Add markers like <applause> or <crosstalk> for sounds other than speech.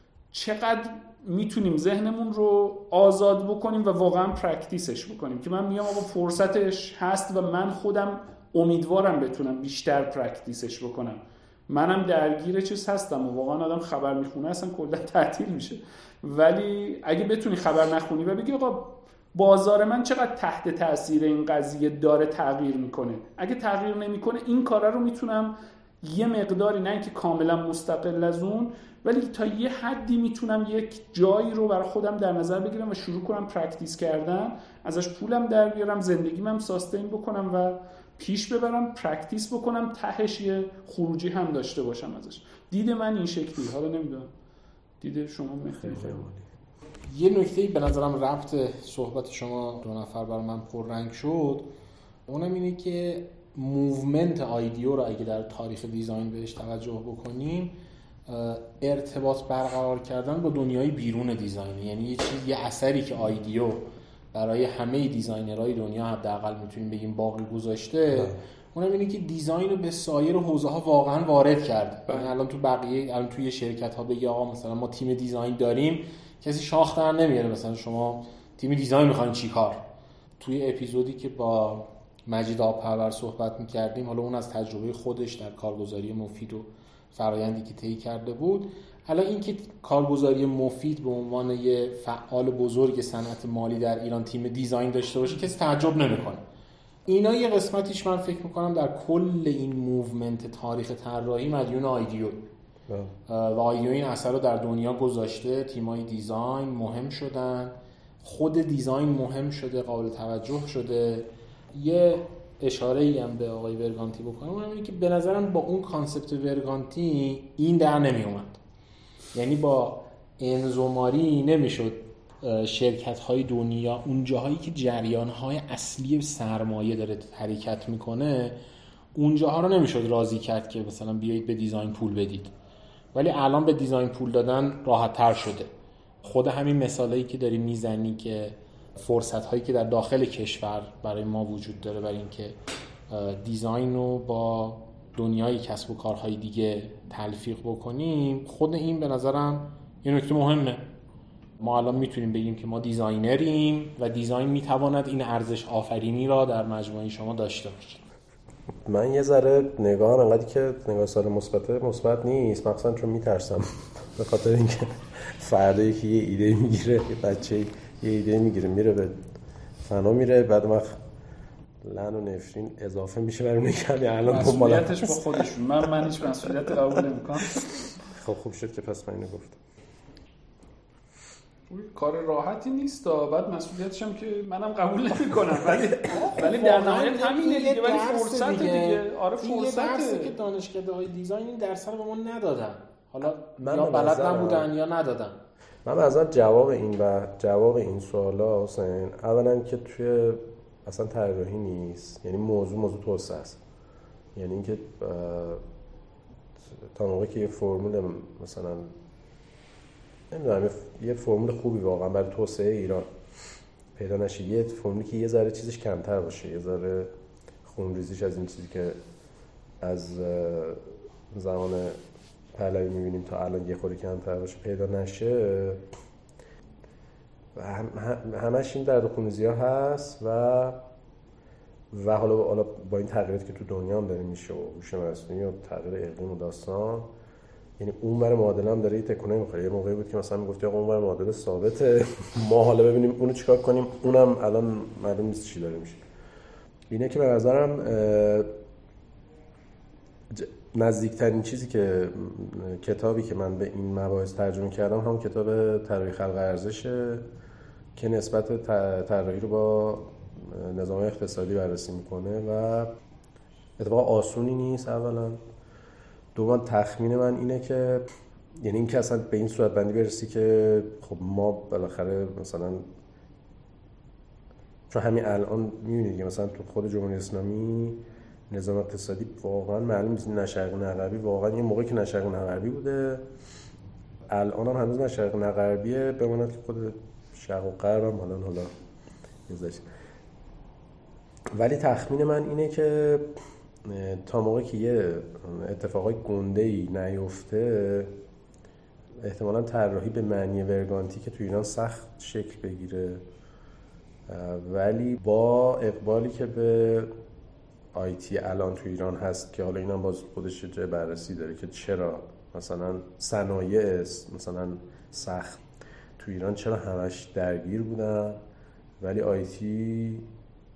چقدر می‌تونیم ذهنمون رو آزاد بکنیم و واقعا پرکتیسش بکنیم. که من میگم آقا فرصتش هست و من خودم امیدوارم بتونم بیشتر پرکتیسش بکنم. منم درگیر چیز هستم و واقعا آدم خبر می‌خونه اصلا کلا تعطیل میشه. ولی اگه بتونی خبر نخونی و بگی آقا بازار من چقدر تحت تاثیر این قضیه داره تغییر می‌کنه؟ اگه تغییر نمی‌کنه این کارا رو می‌تونم یه مقداری نه اینکه کاملا مستقل از اون ولی تا یه حدی می‌تونم یک جایی رو برای خودم در نظر بگیرم و شروع کنم پرکتیس کردن ازش پولم در بیارم زندگیم هم ساستین بکنم و پیش ببرم پرکتیس بکنم تهش یه خروجی هم داشته باشم ازش. دید من این شکلی حالا نمی‌دونم. دید شما مخیلی یه نکته به نظرم ربط صحبت شما دو نفر برای من پررنگ شد اونم اینه که موومنت آیدیو رو اگه در تاریخ دیزاین بهش توجه بکنیم ارتباط برقرار کردن با دنیای بیرون دیزاین یعنی یه چیز یه اثری که آیدیو برای همه دیزاینرهای دنیا حداقل می‌تونیم بگیم باقی گذاشته بله. اونم اینه که دیزاین رو به سایر حوزه ها واقعا وارد کرد بله. یعنی الان تو بقیه الان توی شرکت ها بگی آقا مثلا ما تیم دیزاین داریم کسی شاخ در نمیاره. مثلا شما تیم دیزاین می‌خواین چیکار توی اپیزودی که با مجید آبپرور صحبت می‌کردیم حالا اون از تجربه خودش در کارگزاری مفید و فرایندی که طی کرده بود. حالا اینکه کارگزاری مفید به عنوان یه فعال بزرگ صنعت مالی در ایران تیم دیزاین داشته باشه کسی تعجب نمی‌کنه. اینا یه قسمتیش من فکر می‌کنم در کل این موومنت تاریخ طراحی مدیون آیدیو. و آیدیو این اثر رو در دنیا گذاشته تیمای دیزاین مهم شدن. خود دیزاین مهم شده قابل توجه شده. یه اشاره ای هم به آقای ورگانتی بکنم. اونم که به نظرم با اون کانسپت ورگانتی این در نمی اومد یعنی با انزوماری نمی‌شد شرکت های دنیا اون جاهایی که جریان های اصلی سرمایه داره حرکت می‌کنه اونجاها رو نمی‌شد راضی کرد که مثلا بیایید به دیزاین پول بدید. ولی الان به دیزاین پول دادن راحت تر شده. خود همین مثالایی که داری می‌زنی که فرصت هایی که در داخل کشور برای ما وجود داره برای اینکه دیزاین رو با دنیای کسب و کارهای دیگه تلفیق بکنیم خود این به نظرم یه نکته مهمه. ما الان می‌تونیم بگیم که ما دیزاینریم و دیزاین می‌تواند این ارزش آفرینی را در مجموعه شما داشته باشه من یه ذره نگاه انقدر که نگاه سال مثبت مثبت نیست. مخصوصا چون میترسم. <laughs> به خاطر اینکه فردا یکی یه ایده می‌گیره یه بچه یه ایده می‌گیره میره به فنا میره. بعد وقت لن و نفرین اضافه میشه برای اون کمی. الان مسئولیتش با خودشون. من من هیچ مسئولیت قبول نمی‌کنم. خب خوب شد که پس من اینو گفتم. کار راحتی نیست. تا بعد مسئولیتش هم که منم قبول نمی‌کنم. ولی ولی در نهایت همینه دیگه ولی فرصت دیگه. آره فرصت که دانشکده های دیزاین این درس رو به ما ندادن. حالا من یا بلد نبودن یا ندادن. من به جواب این و جواب این سوالا حسین اولا که توی اصلا طراحی نیست. یعنی موضوع موضوع توسعه است. یعنی اینکه تا موقعی که یه فرمول مثلا نمی‌دونم یه فرمول خوبی واقعا برای توسعه ایران. پیدا نشه. یه فرمولی که یه ذره چیزش کمتر باشه یه ذره خونریزیش از این چیزی که از زمان پهلوی می‌بینیم تا الان یه خوری کمتر باشه پیدا نشه و همش این درد خونریزی ها هست و و حالا با این تغییراتی که تو دنیا هم داره میشه و هوش مصنوعی و تغییر اقلیم و داستان یعنی اون بر معادله هم داره تکونه می‌خوره یه موقعی بود که مثلا می‌گفتی آقا اون بر معادله ثابته. <laughs> ما حالا ببینیم اونو چیکار کنیم. اونم الان معلوم نیست چی داره میشه. اینه که به نظرم نزدیکترین چیزی که کتابی که من به این مباحث ترجمه کردم همون کتاب طراحی خلق ارزشه که نسبت طراحی رو با نظام اقتصادی بررسی می‌کنه و اتفاق آسونی نیست اولا. دوم تخمین من اینه که یعنی اینکه اصلا به این صورت بندی برسی که خب ما بالاخره مثلا چون همین الان می‌بینید که مثلا تو خود جمهوری اسلامی نظام اقتصادی واقعا معلوم نیست نشرق نغربی واقعا یه موقعی که نشرق نغربی بوده. الان هم هنوز نشرق نغربیه بماند که خود شرق و غرب هم حالا حالا ولی تخمین من اینه که تا موقعی که یه اتفاقای گنده ای نیفته احتمالا طراحی به معنی ورگانتی که تو ایران سخت شکل بگیره. ولی با اقبالی که به آیتی الان تو ایران هست که حالا اینا باز خودش جای بررسی داره که چرا مثلا صنایع مثلا سخت تو ایران چرا همش درگیر بودن؟ ولی آیتی